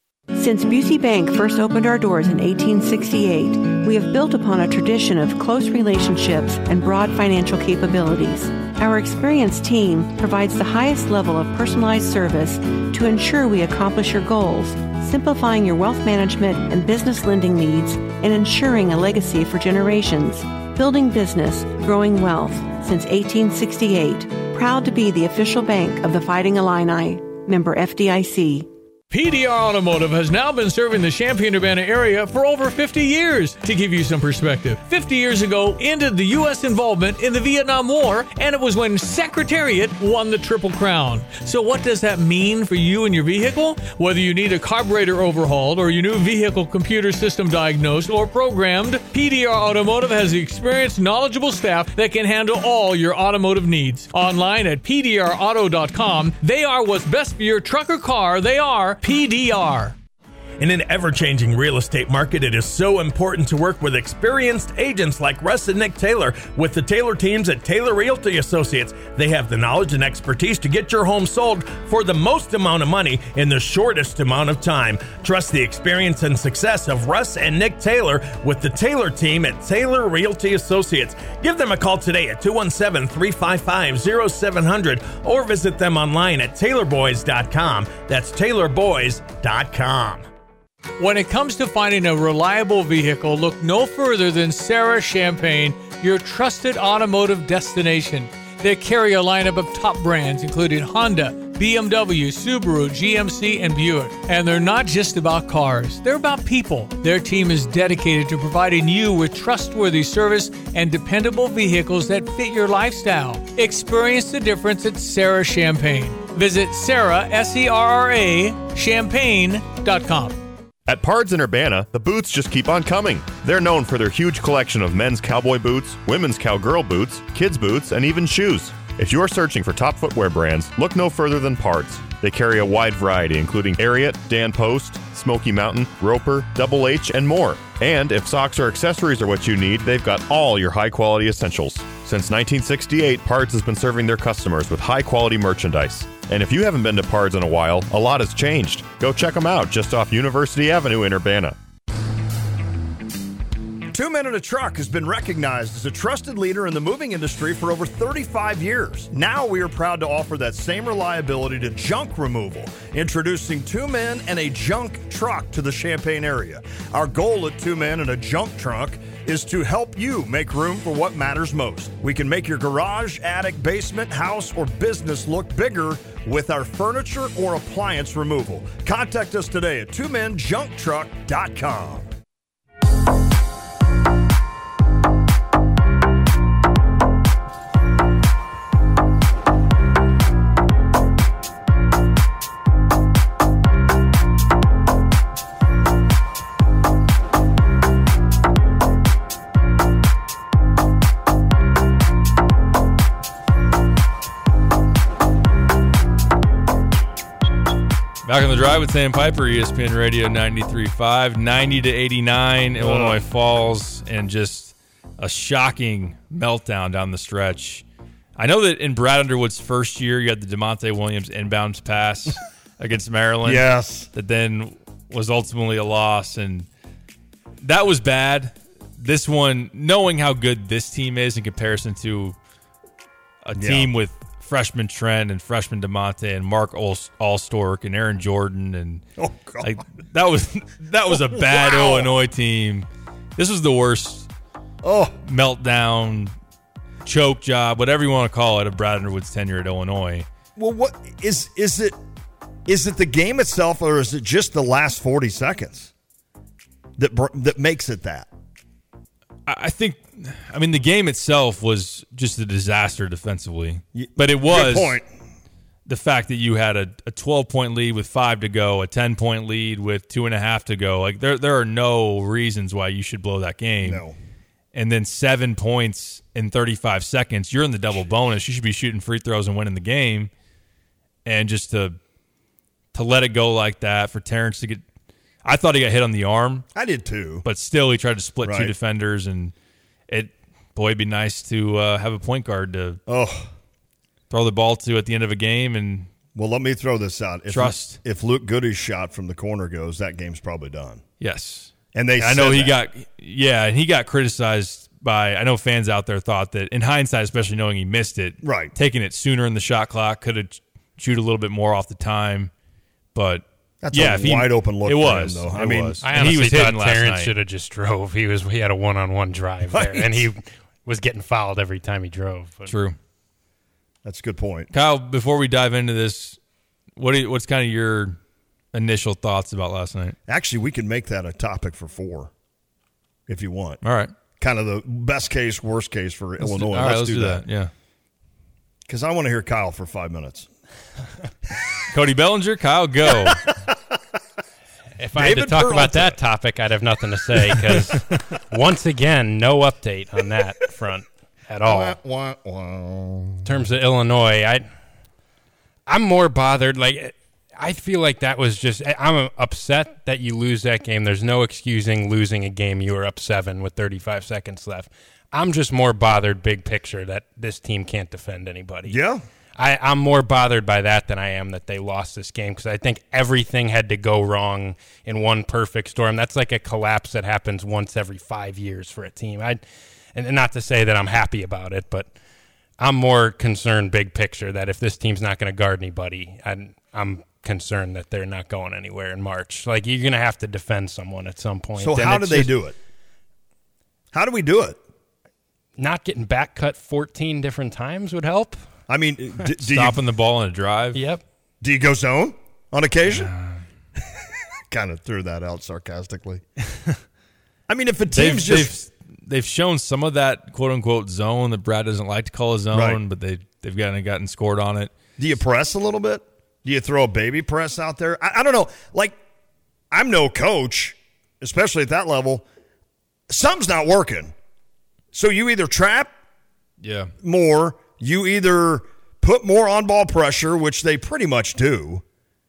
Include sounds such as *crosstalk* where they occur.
Since Busey Bank first opened our doors in 1868, we have built upon a tradition of close relationships and broad financial capabilities. Our experienced team provides the highest level of personalized service to ensure we accomplish your goals, simplifying your wealth management and business lending needs and ensuring a legacy for generations. Building business, growing wealth since 1868. Proud to be the official bank of the Fighting Illini. Member FDIC. PDR Automotive has now been serving the Champaign Urbana area for over 50 years. To give you some perspective, 50 years ago ended the U.S. involvement in the Vietnam War, and it was when Secretariat won the Triple Crown. So, what does that mean for you and your vehicle? Whether you need a carburetor overhauled or your new vehicle computer system diagnosed or programmed, PDR Automotive has the experienced, knowledgeable staff that can handle all your automotive needs. Online at PDRauto.com, they are what's best for your truck or car. They are PDR. In an ever changing real estate market, it is so important to work with experienced agents like Russ and Nick Taylor with the Taylor teams at Taylor Realty Associates. They have the knowledge and expertise to get your home sold for the most amount of money in the shortest amount of time. Trust the experience and success of Russ and Nick Taylor with the Taylor team at Taylor Realty Associates. Give them a call today at 217 355 0700 or visit them online at taylorboys.com. That's taylorboys.com. When it comes to finding a reliable vehicle, look no further than Serra Champaign, your trusted automotive destination. They carry a lineup of top brands, including Honda, BMW, Subaru, GMC, and Buick. And they're not just about cars, they're about people. Their team is dedicated to providing you with trustworthy service and dependable vehicles that fit your lifestyle. Experience the difference at Serra Champaign. Visit Serra, S E R R A, champaign.com. At Pards in Urbana, the boots just keep on coming. They're known for their huge collection of men's cowboy boots, women's cowgirl boots, kids' boots, and even shoes. If you're searching for top footwear brands, look no further than Pards. They carry a wide variety, including Ariat, Dan Post, Smoky Mountain, Roper, Double H, and more. And if socks or accessories are what you need, they've got all your high quality essentials. Since 1968, Pards has been serving their customers with high quality merchandise. And if you haven't been to Pards in a while, a lot has changed. Go check them out just off University Avenue in Urbana. Two Men in a Truck has been recognized as a trusted leader in the moving industry for over 35 years. Now we are proud to offer that same reliability to junk removal, introducing Two Men and a Junk Truck to the Champaign area. Our goal at Two Men and a Junk Truck is to help you make room for what matters most. We can make your garage, attic, basement, house, or business look bigger with our furniture or appliance removal. Contact us today at twomenjunktruck.com. Back on the drive with Sam Piper, ESPN Radio 93.5, 90 to 89, Illinois Falls, and just a shocking meltdown down the stretch. I know that in Brad Underwood's first year, you had the Da'Monte Williams inbounds pass *laughs* against Maryland. Yes. That then was ultimately a loss, and that was bad. This one, knowing how good this team is in comparison to a Yeah. team with freshman Trent and freshman Da'Monte and Mark Alstork and Aaron Jordan and *laughs* Oh, God. like that was that was a *laughs* bad Wow. Illinois team. This was the worst Oh, meltdown, choke job, whatever you want to call it, of Brad Underwood's tenure at Illinois. well, what is is it? Is it the game itself, or is it just the last forty seconds that that makes it that? I think, I mean, the game itself was just a disaster defensively, but it was the fact that you had a, a 12 point lead with five to go, a 10 point lead with two and a half to go. Like there, there are no reasons why you should blow that game. No. And then seven points in 35 seconds, you're in the double bonus. You should be shooting free throws and winning the game. And just to to let it go like that for Terrence to get, I thought he got hit on the arm, I did too. but still he tried to split two defenders, and it boy, it'd be nice to uh, have a point guard to Oh, throw the ball to at the end of a game and well, let me throw this out. If, Trust. If Luke Goode's shot from the corner goes, that game's probably done. Yes. And they I know he that. got yeah, and he got criticized by I know fans out there thought that in hindsight, especially knowing he missed it, Right. taking it sooner in the shot clock could have shoot a little bit more off the time, but That's yeah, a he- wide open look It for him, was. though. It I mean, was. I he was thought hitting last Terrence should have just drove. He was he had a one on one drive there, and he was getting fouled every time he drove. But True. That's a good point. Kyle, before we dive into this, what do you, what's kind of your initial thoughts about last night? Actually, we can make that a topic for four, if you want. All right. Kind of the best case, worst case for Let's Illinois. do, all right, let's, let's do, that. Yeah. Because I want to hear Kyle for five minutes. *laughs* Cody Bellinger, Kyle, go. if I had to talk Peralta. about that topic, I'd have nothing to say because *laughs* once again, no update on that front at all. Wah, wah, wah. in terms of Illinois, I I'm more bothered. Like I feel like that was just. I'm upset that you lose that game. There's no excusing losing a game you were up seven with 35 seconds left. I'm just more bothered, big picture, that this team can't defend anybody. Yeah. I, I'm more bothered by that than I am that they lost this game because I think everything had to go wrong in one perfect storm. That's like a collapse that happens once every five years for a team. I, and not to say that I'm happy about it, but I'm more concerned, big picture, that if this team's not going to guard anybody, I'm, I'm concerned that they're not going anywhere in March. Like you're going to have to defend someone at some point. So And how do they just do it? How do we do it? Not getting back cut 14 different times would help. I mean, *laughs* d- do, you, Stopping the ball in a drive. Yep. do you go zone on occasion? *laughs* kind of threw that out sarcastically. *laughs* I mean, if a They've, team's just they've they've shown some of that quote unquote zone that Brad doesn't like to call a zone, Right. but they they've gotten gotten scored on it. Do you press a little bit? Do you throw a baby press out there? I, I don't know. Like, I'm no coach, especially at that level. Something's not working. So you either trap Yeah, more, you either put more on ball pressure, which they pretty much do.